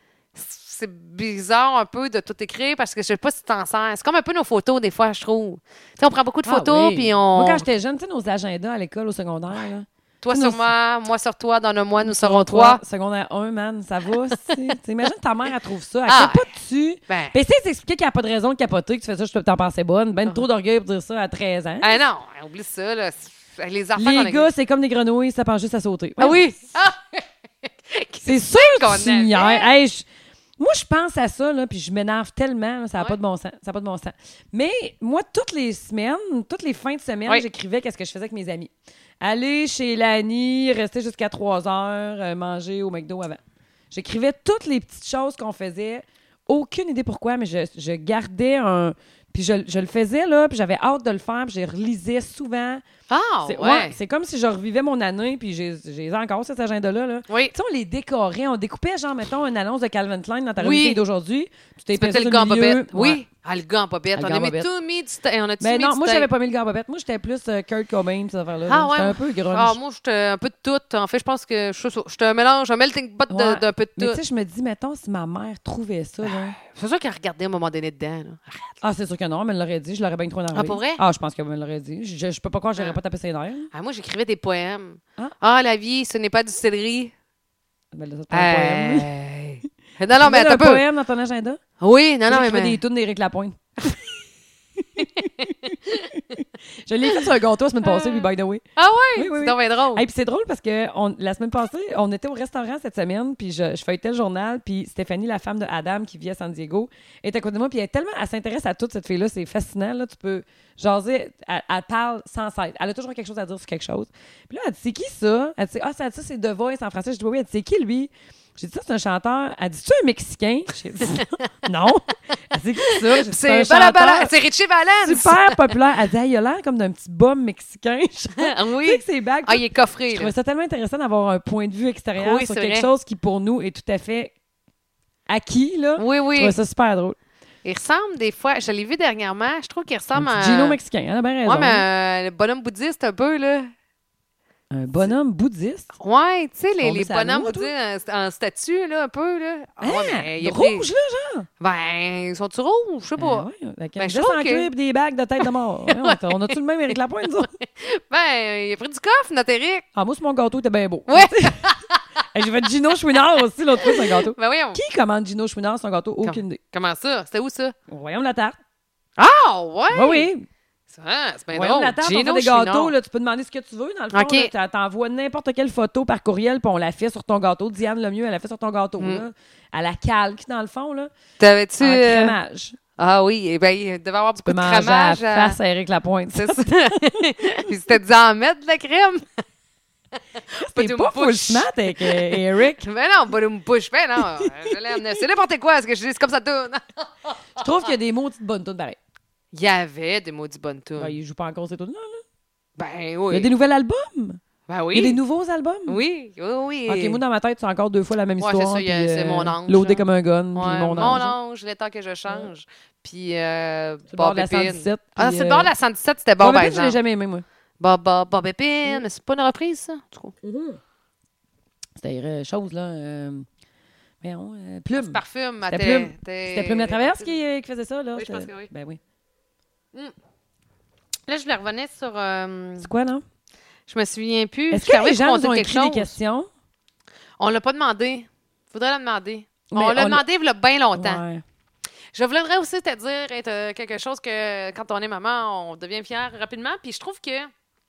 c'est bizarre un peu de tout écrire parce que je sais pas si t'en sers. C'est comme un peu nos photos, des fois, je trouve. Tu sais, on prend beaucoup de Ah photos, oui. puis on. Moi, quand j'étais jeune, tu sais, nos agendas à l'école, au secondaire, là. Toi Nous- sur moi, moi sur toi, dans le mois, nous serons Secondaire trois. trois, Secondaire 1, man, ça va, si. Tu sais, Imagine ta mère, elle trouve ça. Elle Ah, capote-tu? Ben, Puis essaye d'expliquer qu'elle n'a pas de raison de capoter, que tu fais ça, je peux t'en penser bonne. Ben trop d'orgueil pour dire ça à 13 ans. ah non, hein, oublie ça, là. C'est- Les enfants qu'on a- Les gars, c'est comme des grenouilles, ça pense juste à sauter. Ah oui! Ah! C'est sûr que qu'on tu avait. m'ignorais. Hey, je- Moi, je pense à ça, là, puis je m'énerve tellement, là, ça n'a Ouais. pas de bon sens. Ça a pas de bon sens. Mais moi, toutes les semaines, toutes les fins de semaine, Ouais. j'écrivais qu'est-ce que je faisais avec mes amis. Aller chez Lani, rester jusqu'à 3 heures, euh, manger au McDo avant. J'écrivais toutes les petites choses qu'on faisait. Aucune idée pourquoi, mais je, je gardais un... Puis je, je le faisais, là, puis j'avais hâte de le faire, puis je relisais souvent. Ah, C'est ouais. ouais, c'est comme si je revivais mon année, puis j'ai j'ai encore cet agenda-là. Là. Oui. Tu sais, on les décorait, on découpait, genre, mettons, une annonce de Calvin Klein dans ta Oui. revue d'aujourd'hui. Tu t'es Tu mettais pété le gant en bobette. Oui. Oui. Ah, le gant en bobette. Le On gant a en mis bobette. tout mis du ta- On a tout Mais mis Ben non, du moi, tape. j'avais pas mis le gant en bobette. Moi, j'étais plus euh, Kurt Cobain, cette affaire-là. Ah là. J'étais ouais. un peu grunge. Ah, moi, j'étais un peu de tout. En fait, je pense que je suis- j'étais un mélange, un melting pot de- Ouais. d'un peu Mais tu de tout. Ah. sais, je me dis, mettons, si ma mère trouvait ça, là. C'est sûr qu'elle regardait à un moment donné dedans. là. Ah, c'est sûr que non, elle me l'aurait dit. Je l'aurais bien trop énervée. Ah, pour vrai? Ah, je pense qu'elle me l'aurait dit. Je, je peux pas croire que j'aurais Ah. pas tapé ses nerfs. Ah, moi, j'écrivais des poèmes. Ah. Ah, la vie, ce n'est pas du céleri. Ben, là, c'est pas un poème. Hey. Euh, Non, non, mais Tu mets attends un un peu. poème dans ton agenda? Oui, non, non, mais. ben. J'écrivais des tunes d'Éric Lapointe. je l'ai fait sur un gâteau la semaine passée, lui, by the way. Ah Oui, ouais? oui, c'est oui. donc bien drôle. Hey, puis c'est drôle parce que on- la semaine passée, on était au restaurant cette semaine, puis je, je feuilletais le journal, puis Stéphanie, la femme de Adam qui vit à San Diego, est à côté de moi, puis elle est tellement, elle s'intéresse à toute cette fille-là, c'est fascinant, là, tu peux jaser, elle, elle parle sans cesse, elle a toujours quelque chose à dire sur quelque chose. Puis là, elle dit, c'est qui ça? Elle dit, ah, ça, ça c'est The Voice en français. Je dis, oui, oui, elle dit, c'est qui lui? J'ai dit, ça, c'est un chanteur. Elle dit, tu un Mexicain? J'ai dit, non. Elle dit, c'est qui ça? J'ai dit, C'est un bala, bala. chanteur C'est Richie Valens. Super populaire. Elle dit, Ah, il a l'air comme d'un petit bum mexicain. Tu sais oui. que c'est bagues, Ah, il est coffré. je là. trouvais ça tellement intéressant d'avoir un point de vue extérieur Oui, sur c'est quelque vrai. chose qui, pour nous, est tout à fait acquis, là. Oui, Je oui. trouvais ça super drôle. Il ressemble des fois. Je l'ai vu dernièrement. Je trouve qu'il Un ressemble petit à. Gino mexicain, elle a bien raison. euh, Ouais, mais euh, le bonhomme bouddhiste, un peu, là. Un bonhomme bouddhiste. Ouais, tu sais, les, Tombé les sur la bonhommes loi, toi? bouddhistes en, en statue, là, un peu, là. Ah, ouais, Hein? mais il y a rouge, des- là, genre. Ben, ils sont-tu rouges? Je sais Ah pas. ouais, avec un Ben, je dress trouve en que- cuir pis des bagues de tête de mort. Ouais, on t- on a-tu le même Éric Lapointe, nous autres? Ben, il a pris du coffre, notre Eric. Ah, moi, c'est mon gâteau, était bien beau. Ouais. Hey, J'ai fait Gino Chouinard aussi, l'autre fois, c'est un gâteau. Ben, voyons. Qui commande Gino Chouinard son gâteau? Aucune idée. Comment ça? C'était où, ça? Voyons la tarte. Ah, ouais! Oui, oui. C'est- Ah, c'est bien Voyons drôle. la tarte, on Gino fait des Chouinard. gâteaux. Là, tu peux demander ce que tu veux, dans le fond. OK. là, tu T'envoies n'importe quelle photo par courriel, puis on la fait sur ton gâteau. Diane Lemieux, elle la fait sur ton gâteau. Mm. Là, à la calque, dans le fond, là, T'avais-tu... en euh, crémage. Tu Ah oui, eh ben, il devait avoir beaucoup peux de manger cramage. à à- face à Éric Lapointe. C'est ça. Puis c'était dit en mettre de la crème. T'es Bodoum pas full push. smart avec euh, Éric. Ben non, bodoum push. Ben non, euh, je l'ai amené. C'est n'importe quoi, ce que je dis, c'est comme ça tourne. Je trouve qu'il y a des mots de bonne tunes pareil. Il y avait des maudits bonnes tunes. Ben, il joue pas encore ces tunes-là. là. Ben Il y Mm. oui. a des nouveaux albums. Ben oui. Il y a des nouveaux albums. Oui, oui, oui. OK, moi, dans ma tête, c'est encore deux fois la même Ouais, c'est histoire. ça, il y a- puis, c'est mon ange, Loadé là. comme un gun, puis Ouais, mon ange. hein. le temps que je change. Puis, euh, C'est le bord de la Bob Épine. 117. Ah, puis, c'est le euh, bord de la 117, c'était bon, ben, Bob par Épine, je l'ai exemple. jamais Mm. aimé, moi. Bob, Bob, Bob Épine, mais c'est pas une reprise, ça? en tout cas. C'était euh, chose, là. Euh... voyons, euh, Ce plume. parfum, C'était t'es- Plume. t'es- C'était Plume la Traverse qui, euh, qui faisait ça, là? Oui, je pense C'était- que oui. Ben oui. Là, je voulais revenir sur. euh, C'est quoi, non? je me souviens plus. Je Est-ce suis que arrivée les pour gens qu'on nous ont dise écrit quelque des chose. questions? On l'a pas demandé. Faudrait la demander. Mais on l'a on l'a- demandé il y a bien longtemps. Ouais. Je voudrais aussi te dire être, euh, quelque chose que quand on est maman, on devient fier rapidement. Puis je trouve que